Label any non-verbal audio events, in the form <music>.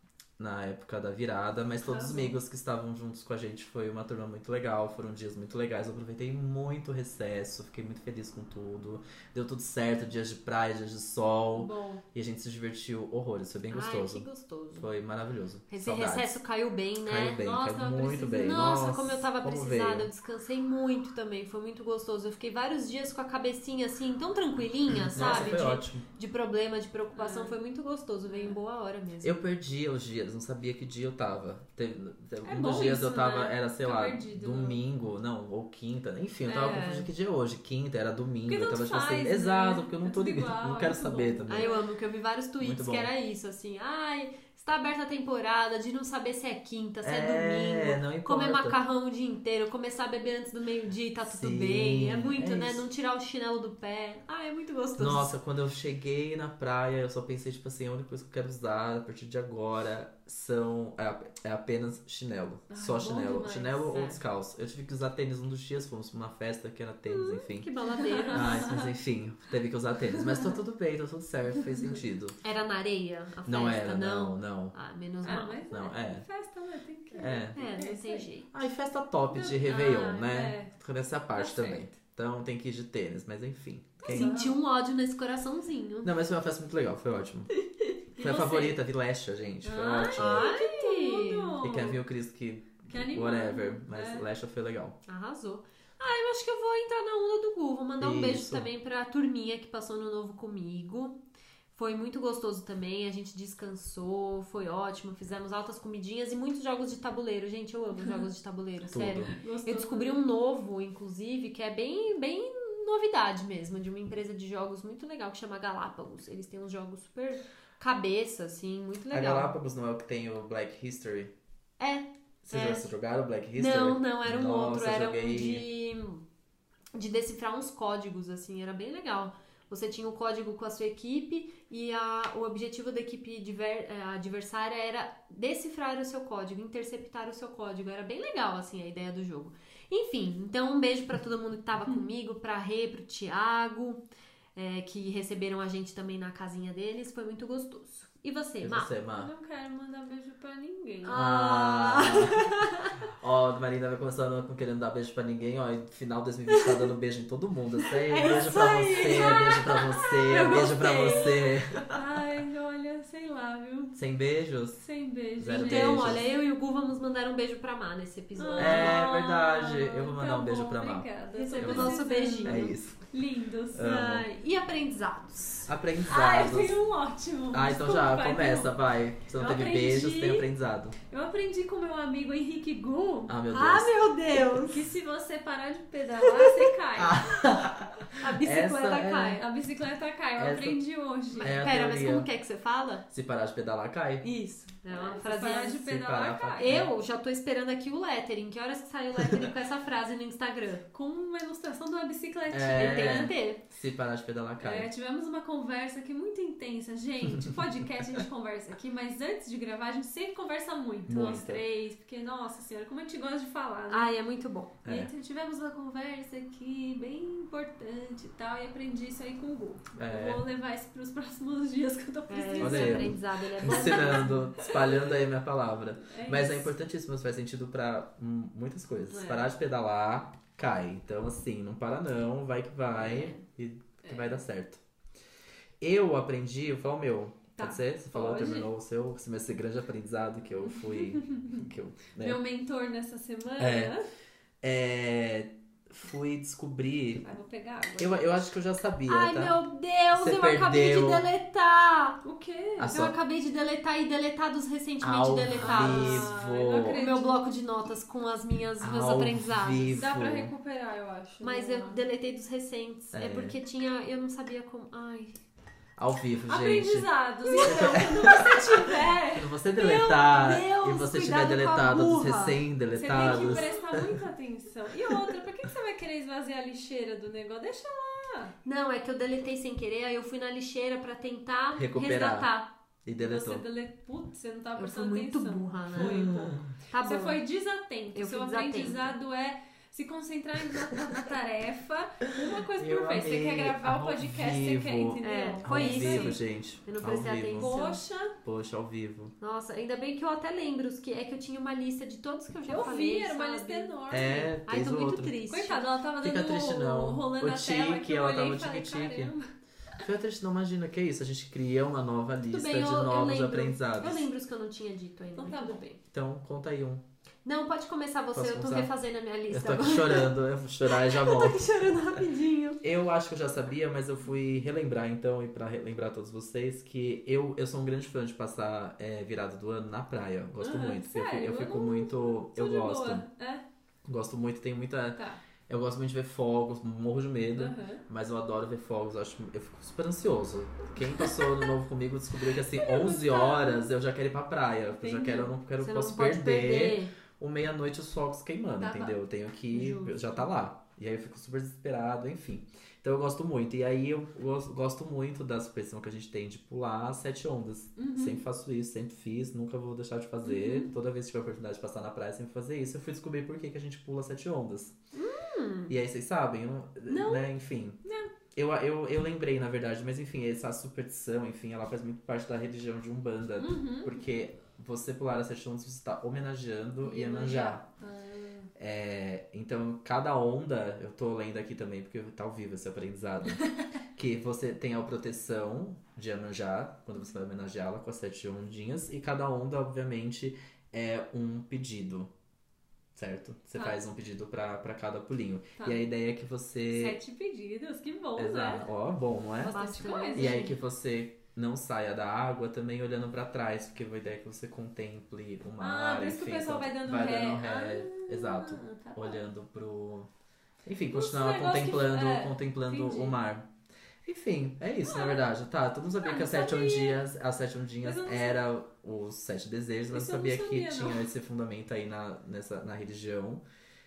na época da virada. Mas todos os Arrasou. amigos que estavam juntos com a gente foi uma turma muito legal, foram dias muito legais. Eu aproveitei muito o recesso, fiquei muito feliz com tudo. Deu tudo certo, dias de praia, dias de sol. Bom, E a gente se divertiu horrores, foi bem Ai, gostoso. que gostoso. Foi maravilhoso. Esse Saudades. recesso caiu bem, né? Caiu bem, Nossa, caiu eu muito precisei. bem. Nossa, como eu tava como precisada, eu veio. descansei muito também, foi muito gostoso. Eu fiquei vários dias com a cabecinha assim, tão tranquilinha, Nossa, sabe? foi de, ótimo. de problema, de preocupação, Ah. foi muito gostoso, veio em boa hora mesmo. Eu perdia os dias, não sabia que dia eu tava. Teve, teve- É um dos bom dias isso, eu tava, né? era, sei Ficar lá, perdido, né? domingo, não, ou quinta, enfim, eu tava É. confundindo que dia é hoje. Quinta, era domingo, Porque eu tanto tava tipo assim, faz, né? exato, porque eu <laughs> não É tô tudo ligando, igual, não é quero tudo saber bom. Aí também. eu amo que eu vi vários tweets Muito bom. que era isso, assim, ai, está aberta a temporada, de não saber se é quinta, se é, domingo. não importa. Comer macarrão o dia inteiro, começar a beber antes do meio-dia e tá tudo Sim, bem. É muito, é né? isso. Não tirar o chinelo do pé. Ah, é muito gostoso. Nossa, quando eu cheguei na praia, eu só pensei, tipo assim, a única coisa que eu quero usar a partir de agora são. É, é apenas chinelo. Ah, só bom chinelo. demais. Chinelo É. ou descalço. Eu tive que usar tênis um dos dias, fomos pra uma festa que era tênis, Hum. enfim. Que baladeira. Ai, mas enfim, teve que usar tênis. Mas tá tudo bem, tá tudo certo, fez sentido. Era na areia a festa, Não era, não? não, não. Ah, menos ah, mal. mas Não, é. festa, né? Tem que... É. É, não É, isso tem aí. jeito. Ai, festa top de Réveillon, Ah, né? Nessa parte Tá também. Então tem que ir de tênis, mas enfim. Quem- Sim. Senti um ódio nesse coraçãozinho. Não, mas foi uma festa muito legal, foi ótimo. E Foi a você? favorita, vi Lesha, gente. Foi Ai, ótimo. que tudo! E quer vir o Cris que. Que animal. Whatever. Mas É. Lesha foi legal. Arrasou. Ah, eu acho que eu vou entrar na onda do Gu. Vou mandar um beijo Isso. também pra turminha que passou no novo comigo. Foi muito gostoso também, a gente descansou, foi ótimo, fizemos altas comidinhas e muitos jogos de tabuleiro. Gente, eu <laughs> amo jogos de tabuleiro, Tudo. sério. Gostoso. Eu descobri um novo, inclusive, que é bem, bem novidade mesmo, de uma empresa de jogos muito legal que chama Galápagos. Eles têm uns jogos super cabeça, assim, muito A legal. Galápagos não é o que tem o Black History? É. Vocês é. já se jogaram o Black History? Não, não, era um né? Nossa, outro, era um joguei. de, de decifrar uns códigos, assim, era bem legal. Você tinha o código com a sua equipe e a- o objetivo da equipe diver- eh, adversária era decifrar o seu código, interceptar o seu código. Era bem legal, assim, a ideia do jogo. Enfim, então um beijo pra todo mundo que tava comigo, pra Rê, pro Thiago, eh, que receberam a gente também na casinha deles. Foi muito gostoso. E você, E Má? você, Eu Má? não quero mandar beijo pra ninguém. Ah. Ó, a Marina vai começando com querendo dar beijo pra ninguém, ó. E final 2020 tá dando beijo em todo mundo. Isso aí, É beijo isso pra aí. você, beijo pra você, Eu beijo pra gostei. você. Ai, olha, sei lá, viu? Sem beijos? Sem beijo. Zero gente. Então, beijos. olha, eu e o Gu vamos mandar um beijo pra Má nesse episódio. É verdade. Eu vou mandar tá um beijo bom, pra Má. Ah, Obrigada. Receba Tô é o nosso precisando. beijinho. É isso. Lindos. Amo. Ai, Ah, e aprendizados? Ai, eu Aprendizados. tenho um ótimo. tá. Ah, então Desculpa, já, então. começa, vai. Você não Eu teve aprendi. beijos, tem aprendizado. Eu aprendi com meu amigo Henrique Gu Ah, meu Deus. Ah, meu Deus! que se você parar de pedalar, você cai. Ah, A bicicleta Essa é- cai. A bicicleta cai, eu Essa- aprendi hoje. É a Pera, mas teoria. como que é que você fala? se parar de pedalar, cai. Isso. É uma Se frase. parar de Se pedalar, parar, cai. Eu já tô esperando aqui o lettering. Que horas que sai o lettering com essa frase no Instagram? Com uma ilustração de uma bicicletinha. É. Tem que ter. Se parar de pedalar, É, cai. tivemos uma conversa aqui muito intensa, <laughs> gente. Podcast a gente conversa aqui, mas antes de gravar, a gente sempre conversa muito, nós Muito. três, porque, nossa senhora, como a gente gosta de falar, né? Ai, é muito bom. É. Então tivemos uma conversa aqui bem importante e tal, e aprendi isso aí com o Gu. É. Eu vou levar isso pros próximos <laughs> dias que eu tô É, esse precisando. Olha aí. aprendizado ele é bom. Ensinando, espalhando aí minha palavra. É Mas é isso. importantíssimo, isso faz sentido pra hum, muitas coisas. É. Parar de pedalar, cai. Então, assim, não para não, vai que vai, e que É. vai dar certo. Eu aprendi, eu falo o meu. Tá. Pode ser? Você falou, Pode. terminou o seu, esse meu esse grande aprendizado que eu <laughs> fui. que eu, né? Meu mentor nessa semana. Ah, É. É, fui descobrir. Ai, vou pegar água. Eu, eu acho que eu já sabia, Ai, tá? meu Deus, Você eu acabei de perdeu. deletar. O quê? A Eu sua- acabei de deletar e deletar dos recentemente Ao deletados. vivo. eu não O acredito. meu bloco de notas com as minhas meus Ao aprendizados. vivo. Dá pra recuperar, eu acho. Mas né? eu deletei dos recentes. É. É. porque tinha. Eu não sabia como. Ai. Ao vivo, gente. Aprendizados. Então, quando você tiver, Quando você deletar Meu Deus, e cuidado você tiver com a deletado dos burra. você tem que recém-deletados. prestar muita atenção. E outra, pra que que você vai querer esvaziar a lixeira do negócio? Deixa Não, é que eu deletei sem querer, aí eu fui na lixeira pra tentar Recuperar. resgatar. E você deletou. deletar. Putz, você não tá Eu fui prestando muito atenção. burra, né? Foi, pô. Tá Você bom. foi desatento. Eu Seu fui desatenta. aprendizado é se concentrar na, na tarefa, uma coisa por Eu vez. Você quer amei, gravar o ao podcast, você quer, vivo. entendeu? É, Ao foi isso. vivo, gente. Eu não ao prestei vivo. atenção. Poxa, Poxa, ao vivo. Nossa, ainda bem que eu até lembro os que é que eu tinha uma lista de todos que eu já eu falei. vi, era uma sabe? lista enorme. É, Ai, fez tô o muito outro. triste. Coitada, ela tava Fica dando triste, não. rolando O a tela tique, que eu ela olhei tava e falei, tique-tique. caramba. Foi triste, não imagina, que é isso? A gente cria uma nova lista Tudo bem, eu, de eu novos lembro. aprendizados. Eu lembro os que eu não tinha dito ainda. Então tá Tudo bom. bem. Então, conta aí um. Não, pode começar você, Posso eu tô começar? refazendo a minha Eu lista <laughs> tô aqui agora. chorando, eu vou chorar <laughs> e já volto. Tô chorando rapidinho. Eu acho que eu já sabia, mas eu fui relembrar então, e pra relembrar todos vocês, que eu, eu sou um grande fã de passar é, virada do ano na praia. Gosto Ah, muito. Eu, sério? fi- eu Eu fico não- muito. Tô Eu de gosto. boa. É, Gosto muito, tenho muita. tá. Eu gosto muito de ver fogos, morro de medo. Aham. Mas eu adoro ver fogos, eu, acho, eu fico super ansioso. Quem passou ano novo comigo descobriu que assim, 11 horas eu já quero ir pra praia. Eu já Entendi. quero, eu não quero, você não posso pode perder. perder. O meia-noite os fogos queimando, Tá entendeu? Eu tenho que. ir, Justo. Já tá lá. E aí eu fico super desesperado, enfim. Então eu gosto muito. E aí eu gosto, gosto muito da superstição que a gente tem de pular sete ondas. Uhum. Sempre faço isso, sempre fiz, nunca vou deixar de fazer. Uhum. Toda vez que tiver a oportunidade de passar na praia, sempre vou fazer isso. Eu fui descobrir por que, que a gente pula sete ondas. E aí vocês sabem, eu Hum. Não. né? Enfim. Eu, eu, eu lembrei, na verdade, mas enfim, essa superstição, enfim, ela faz muito parte da religião de Umbanda. Uhum. Porque você pular a sete ondas, você está homenageando Hum, Iemanjá. ah. É, então, cada onda, eu tô lendo aqui também, porque tá ao vivo esse <laughs> aprendizado. que você tem a proteção de Iemanjá, quando você vai homenageá-la com as sete ondinhas. E cada onda, obviamente, é um pedido. Certo? Você Tá. faz um pedido pra pra cada pulinho. Tá. E a ideia é que você. Sete pedidos, que bom, né? Exato. Ó, bom, não é? Bastante Bastante. coisa. E aí gente. que você não saia da água também olhando pra trás, porque a ideia é que você contemple o mar. Ah, por isso que o enfim, pessoal então, vai dando vai ré. dando ré. Ah, Exato. tá bom. Olhando pro. Enfim, Uns continuar negócios que- contemplando, é, contemplando entendi. o mar. Enfim, é isso, na Ah. verdade. Tá, todo mundo sabia Ah, que não as sete sabia. ondinhas, as sete ondinhas Mas eu não era os sete desejos, mas Isso eu eu não sabia, que sabia, não. tinha esse fundamento aí na, nessa, na religião